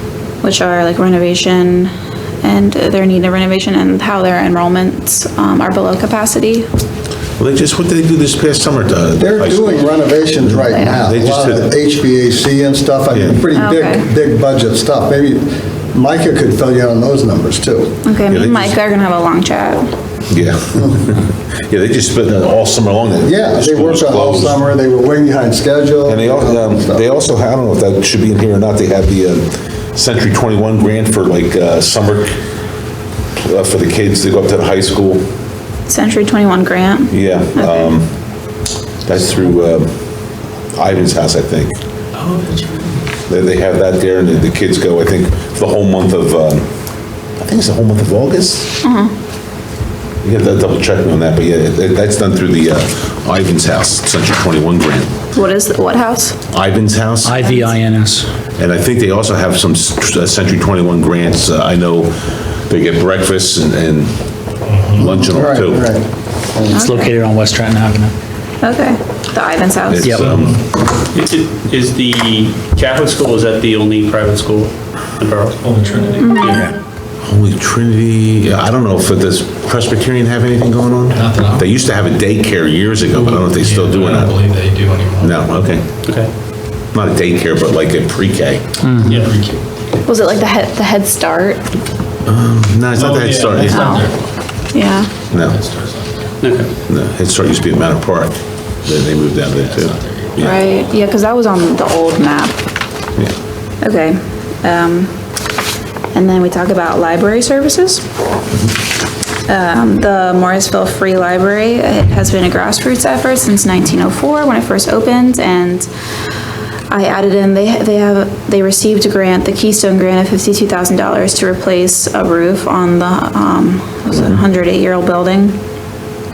which are like renovation and their need of renovation and how their enrollments, um, are below capacity. Well, they just, what did they do this past summer to? They're high school? doing renovations right They now. are. A They just lot did- of the HVAC and stuff, I mean, Yeah. pretty Okay. big, big budget stuff. Maybe Micah could fill you in on those numbers too. Okay, me they and just- Mike are gonna have a long chat. Yeah. Yeah, they just spent all summer long. that Yeah, they school was worked on all closed. summer, they were way behind schedule. And they also, um, stuff. they also, I don't know if that should be in here or not, they have the uh, Century 21 grant for like uh, summer, uh, for the kids to go up to the high school. Century 21 grant. Yeah, um, that's through um, Ivan's house, I think. They, they have that there, and the the kids go, I think, the whole month of, um, I think it's the whole month of August? You gotta double check me on that, but yeah, that- that's done through the uh, Ivan's house, Century 21 grant. What is, what house? Ivan's house? IVINS. And I think they also have some s- uh, Century 21 grants. Uh, I know they get breakfast and- and lunch and all Right, too. right. It's located on West Trenton Avenue. Okay, the Ivan's house. It's, Yep. um, Is it- is the Catholic school, is that the only private school in Berlin? Only Trinity. Holy Trinity, yeah, I don't know if does Presbyterian have anything going on? Not that I- They used to have a daycare years ago, but I don't know if they still do or I don't not. believe they do anymore. No, okay. Okay, Not a daycare, but like a pre-K. yeah. Was it like the head, the Head Start? No, it's not the Head Start. It's not there. Yeah. No, Head Start's not there. no, Head Start used to be at Manor Park. Then they moved down there too. Yeah, Right, yeah, because that was on the old map. yeah. Okay. um, And then we talk about library services. Um, The Morrisville Free Library it has been a grassroots effort since 1904, when it first opened, and I added in, they they have, they received a grant, the Keystone Grant of $52,000 to replace a roof on the, um, what was it 108-year-old building.